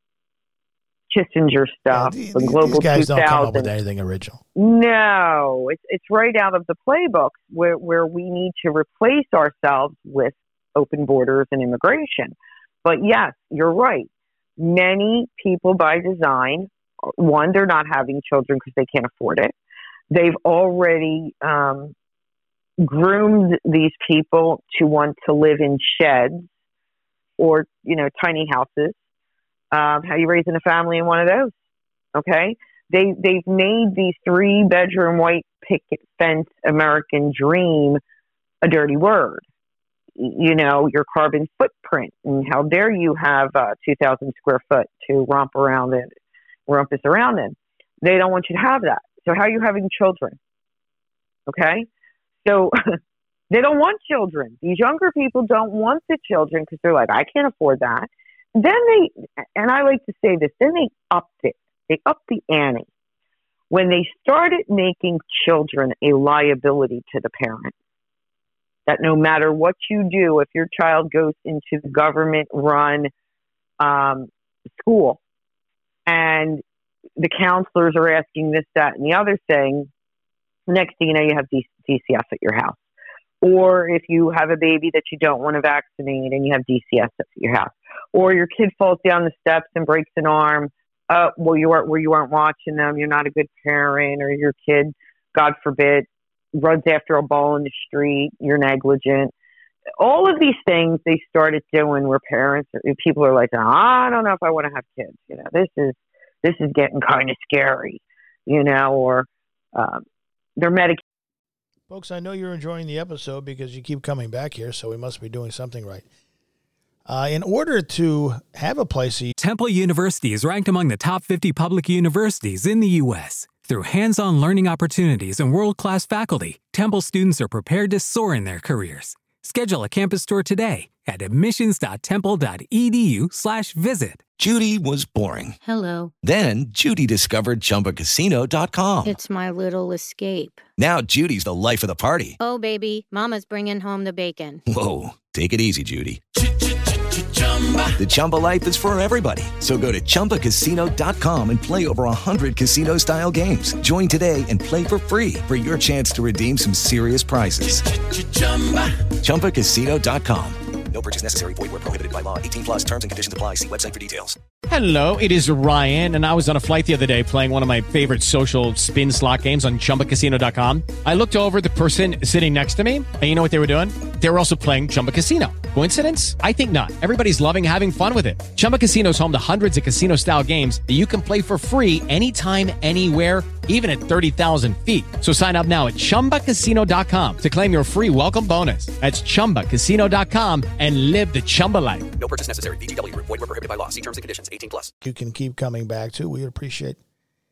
Kissinger stuff, Yeah, the these- Global guys 2000. don't come up with anything original. No, it's it's right out of the playbooks where where we need to replace ourselves with open borders and immigration. But yes, you're right. Many people by design, one, they're not having children because they can't afford it. They've already um, groomed these people to want to live in sheds or you know tiny houses. Um, how you raising a family in one of those? Okay, they they've made the three bedroom white picket fence American dream a dirty word. You know your carbon footprint, and how dare you have uh, two thousand square foot to romp around in, rumpus around in. They don't want you to have that. So how are you having children? Okay, so they don't want children. These younger people don't want the children because they're like, I can't afford that. Then they, and I like to say this, then they upped it. They upped the ante when they started making children a liability to the parent. That no matter what you do, if your child goes into government run um, school and the counselors are asking this, that, and the other thing, next thing you know, you have DCS at your house. Or if you have a baby that you don't want to vaccinate and you have DCS at your house. Or your kid falls down the steps and breaks an arm. Uh, well, you weren't where you weren't watching them. You're not a good parent, or your kid, God forbid, runs after a ball in the street. You're negligent. All of these things they started doing where parents, people are like, I don't know if I want to have kids. You know, this is this is getting kind of scary. You know, or um, they're medicating. Folks, I know you're enjoying the episode because you keep coming back here, so we must be doing something right. Uh, in order to have a place you Temple University is ranked among the top 50 public universities in the U.S. Through hands on learning opportunities and world class faculty, Temple students are prepared to soar in their careers. Schedule a campus tour today at admissions.temple.edu/slash visit. Judy was boring. Hello. Then Judy discovered ChumbaCasino.com. It's my little escape. Now Judy's the life of the party. Oh, baby, Mama's bringing home the bacon. Whoa, take it easy, Judy. The Chumba life is for everybody. So go to ChumbaCasino.com and play over 100 casino-style games. Join today and play for free for your chance to redeem some serious prizes. ChumbaCasino.com. No purchase necessary. Void where prohibited by law. 18 plus terms and conditions apply. See website for details. Hello, it is Ryan, and I was on a flight the other day playing one of my favorite social spin slot games on chumbacasino.com. I looked over the person sitting next to me, and you know what they were doing? They were also playing Chumba Casino. Coincidence? I think not. Everybody's loving having fun with it. Chumba Casino is home to hundreds of casino style games that you can play for free anytime, anywhere, even at 30,000 feet. So sign up now at chumbacasino.com to claim your free welcome bonus. That's chumbacasino.com and live the Chumba life. No purchase necessary. VGW. Void prohibited by law. See terms and conditions. 18 plus. You can keep coming back to, we appreciate